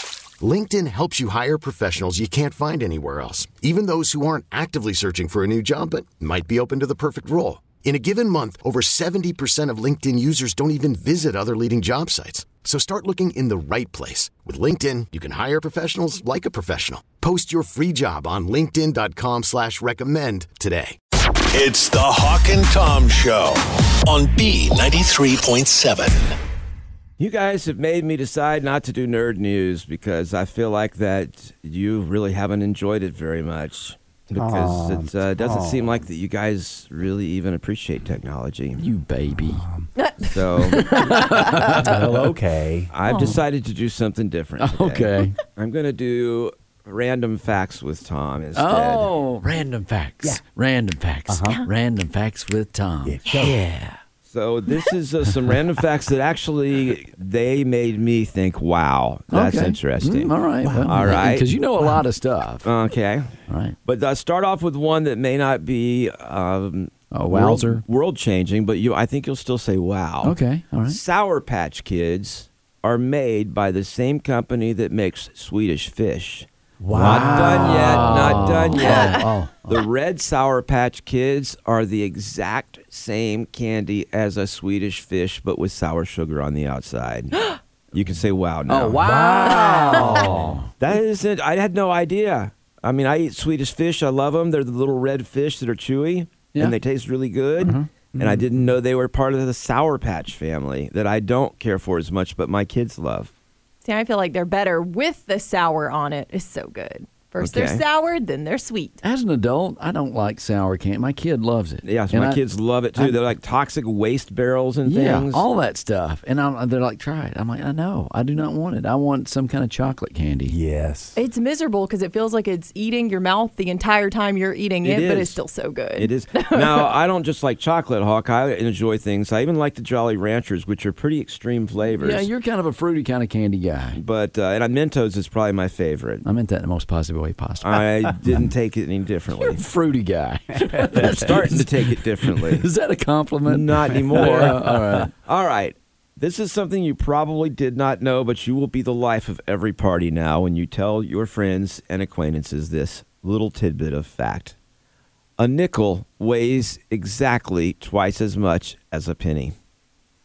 LinkedIn helps you hire professionals you can't find anywhere else, even those who aren't actively searching for a new job but might be open to the perfect role. In a given month, over 70% of LinkedIn users don't even visit other leading job sites. So start looking in the right place. With LinkedIn, you can hire professionals like a professional. Post your free job on linkedin.com/recommend slash recommend today. It's the Hawk and Tom Show on B93.7. You guys have made me decide not to do nerd news because I feel like that you really haven't enjoyed it very much. Because it uh, doesn't seem like that you guys really even appreciate technology. You baby. So Well, okay. Oh. I've decided to do something different. today. Okay. I'm going to do random facts with Tom instead. Oh, random facts. Random facts. Uh-huh. Random facts with Tom. Yeah. So this is uh, some random facts that actually they made me think, wow, that's Okay. interesting. Mm, all right. All right. Uh, Because you know a lot of stuff. Okay. all right. But uh, start off with one that may not be um, Oh, wowzer. world changing, but you I think you'll still say wow. Okay. All right. Sour Patch Kids are made by the same company that makes Swedish Fish. Wow. Not done yet. Not done yet. Oh, The red Sour Patch Kids are the exact same candy as a Swedish fish, but with sour sugar on the outside. you can say wow now. oh wow. That isn't. I had no idea. I mean, I eat Swedish fish. I love them. They're the little red fish that are chewy Yeah. Mm-hmm. and they taste really good. And I didn't know they were part of the Sour Patch family that I don't care for as much, but my kids love. See, I feel like they're better with the sour on it. It's so good. First Okay. they're sour, then they're sweet. As an adult, I don't like sour candy. My kid loves it. Yeah, so And my I- kids love it too. They're like toxic waste barrels and Yeah, things. all that stuff. And I'm, they're like, try it. I'm like, I know. I do not want it. I want some kind of chocolate candy. Yes. It's miserable because it feels like it's eating your mouth the entire time you're eating It it, but is. it's still so good. It is. Now, I don't just like chocolate, Hawk. I enjoy things. I even like the Jolly Ranchers, which are pretty extreme flavors. Yeah, you're kind of a fruity kind of candy guy. but, uh, and Mentos is probably my favorite. I meant that in the most positive way possible. I didn't take it any differently. fruity guy. I'm starting to take it differently. Is that a compliment? Not anymore. Yeah, all right. All right. This is something you probably did not know, but you will be the life of every party now when you tell your friends and acquaintances this little tidbit of fact. A nickel weighs exactly twice as much as a penny.